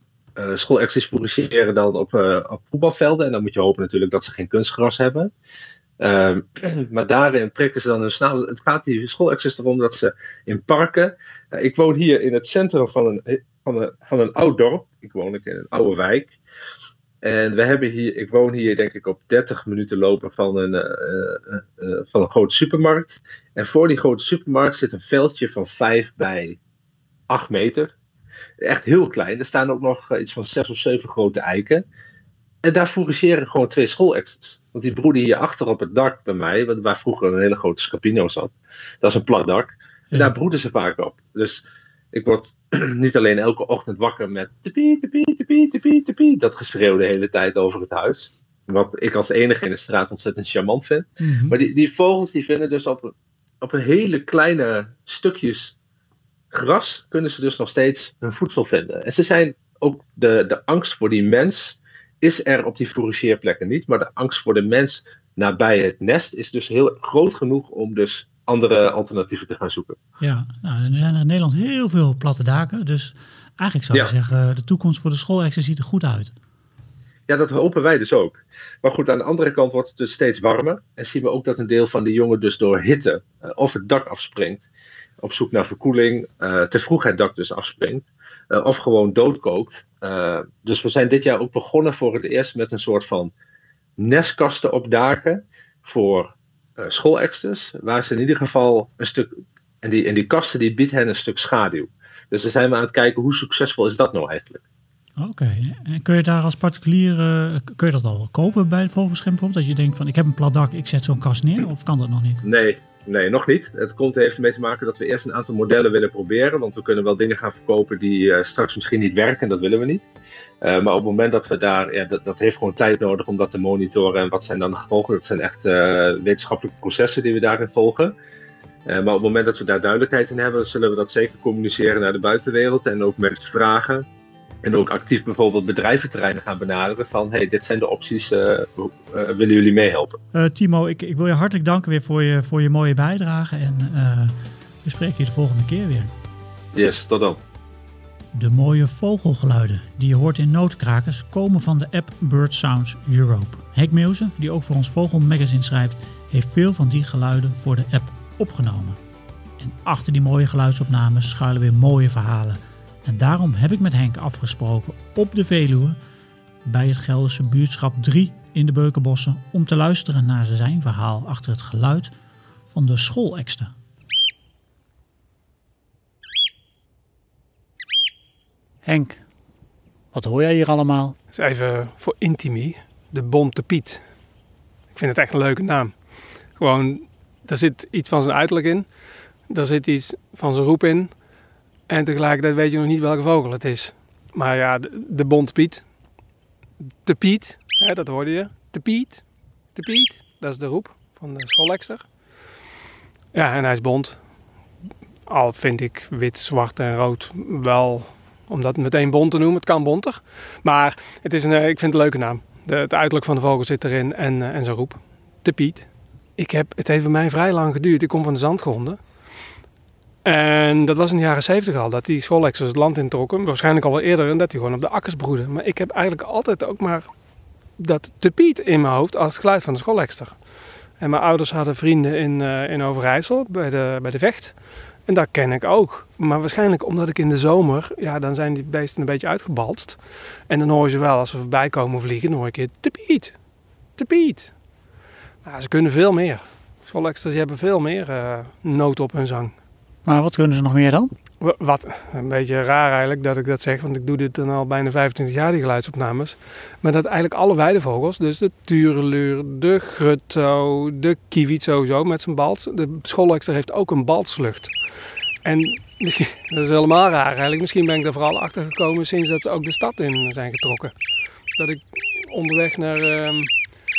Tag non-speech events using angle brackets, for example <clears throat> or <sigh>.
uh, schoolacties produceren dan op, uh, op voetbalvelden. En dan moet je hopen natuurlijk dat ze geen kunstgras hebben. Uh, <clears throat> maar daarin prikken ze dan hun snel. Het gaat die schoolacties erom dat ze in parken. Uh, ik woon hier in het centrum van een, van, een, van een oud dorp. Ik woon in een oude wijk. En we hebben hier, ik woon hier denk ik op 30 minuten lopen van een, uh, uh, van een grote supermarkt. En voor die grote supermarkt zit een veldje van 5 bij 8 meter. Echt heel klein. Er staan ook nog iets van 6 of 7 grote eiken. En daar fourageren gewoon twee schoolexes. Want die broeden hier achter op het dak bij mij, waar vroeger een hele grote scapino zat. Dat is een plat dak. En daar broeden ze vaak op. Dus ik word <clears throat> niet alleen elke ochtend wakker met tepie, tepie, tepie, tepie, tepie. Dat geschreeuw de hele tijd over het huis. Wat ik als enige in de straat ontzettend charmant vind. Mm -hmm. Maar die, die, vogels die vinden dus op, op een hele kleine stukjes gras... kunnen ze dus nog steeds hun voedsel vinden. En ze zijn ook de, de angst voor die mens... is er op die fourageerplekken niet. Maar de angst voor de mens nabij het nest... is dus heel groot genoeg om dus andere alternatieven te gaan zoeken. Ja, nou, er zijn er in Nederland heel veel platte daken. Dus eigenlijk zou je ja. zeggen, de toekomst voor de schoolexen ziet er goed uit. Ja, dat hopen wij dus ook. Maar goed, aan de andere kant wordt het dus steeds warmer. En zien we ook dat een deel van die jongen dus door hitte uh, of het dak afspringt. Op zoek naar verkoeling, uh, te vroeg het dak dus afspringt. Uh, of gewoon doodkookt. dus we zijn dit jaar ook begonnen voor het eerst met een soort van nestkasten op daken. Voor schoolexters. Waar ze in ieder geval een stuk. En die, en die kasten die biedt hen een stuk schaduw. Dus dan zijn we aan het kijken hoe succesvol is dat nou eigenlijk. Oké, en kun je daar als particulier, uh, kun je dat al kopen bij de Vogelscherm bijvoorbeeld? Dat je denkt van ik heb een plat dak, ik zet zo'n kast neer of kan dat nog niet? Nee, nee, nog niet. Het komt even ermee te maken dat we eerst een aantal modellen willen proberen. Want we kunnen wel dingen gaan verkopen die uh, straks misschien niet werken, dat willen we niet. Uh, maar op het moment dat we daar, ja, dat, dat heeft gewoon tijd nodig om dat te monitoren. En wat zijn dan de gevolgen? Dat zijn echt wetenschappelijke processen die we daarin volgen. maar op het moment dat we daar duidelijkheid in hebben, zullen we dat zeker communiceren naar de buitenwereld en ook mensen vragen en ook actief bijvoorbeeld bedrijventerreinen gaan benaderen van hey, dit zijn de opties, uh, uh, willen jullie meehelpen? Uh, Timo, ik, ik wil je hartelijk danken weer voor je, voor je mooie bijdrage en we spreken je de volgende keer weer. Yes, tot dan. De mooie vogelgeluiden die je hoort in Noodkrakers komen van de app Bird Sounds Europe. Henk Meuse, die ook voor ons Vogelmagazine schrijft, heeft veel van die geluiden voor de app opgenomen. En achter die mooie geluidsopnames schuilen weer mooie verhalen en daarom heb ik met Henk afgesproken op de Veluwe bij het Gelderse buurtschap 3 in de Beukenbossen om te luisteren naar zijn verhaal achter het geluid van de schoolekster. Henk, wat hoor jij hier allemaal? is even voor Intimi, de Bonte Piet. Ik vind het echt een leuke naam. Gewoon, daar zit iets van zijn uiterlijk in. Daar zit iets van zijn roep in. En tegelijkertijd weet je nog niet welke vogel het is. Maar ja, de, de bontpiet. De Piet, hè, dat hoorde je. De Piet. De Piet, dat is de roep van de schoolekster. Ja, en hij is bont. Al vind ik wit, zwart en rood wel, om dat meteen bont te noemen. Het kan bonter. Maar het is een, ik vind het een leuke naam. De, het uiterlijk van de vogel zit erin en, en zijn roep. De Piet. Ik heb, het heeft bij mij vrij lang geduurd. Ik kom van de zandgronden. En dat was in de jaren zeventig al, dat die schoolexers het land introkken. Waarschijnlijk al wel eerder, en dat die gewoon op de akkers broeden. Maar ik heb eigenlijk altijd ook maar dat tepiet in mijn hoofd als het geluid van de schoolexter. En mijn ouders hadden vrienden in, uh, in Overijssel, bij de, bij de Vecht. En dat ken ik ook. Maar waarschijnlijk omdat ik in de zomer, ja, dan zijn die beesten een beetje uitgebalst. En dan hoor je ze wel, als ze voorbij komen vliegen, dan hoor ik je tepiet, tepiet. Nou, ze kunnen veel meer. Schoolexters hebben veel meer uh, nood op hun zang. Maar wat kunnen ze nog meer dan? Wat, een beetje raar eigenlijk dat ik dat zeg, want ik doe dit dan al bijna 25 jaar, die geluidsopnames. Maar dat eigenlijk alle weidevogels, dus de tureluur, de grutto, de kiewit sowieso met zijn balt. De schoolexter heeft ook een baltslucht. En <laughs> dat is helemaal raar eigenlijk. Misschien ben ik er vooral achter gekomen sinds dat ze ook de stad in zijn getrokken. Dat ik onderweg naar, uh,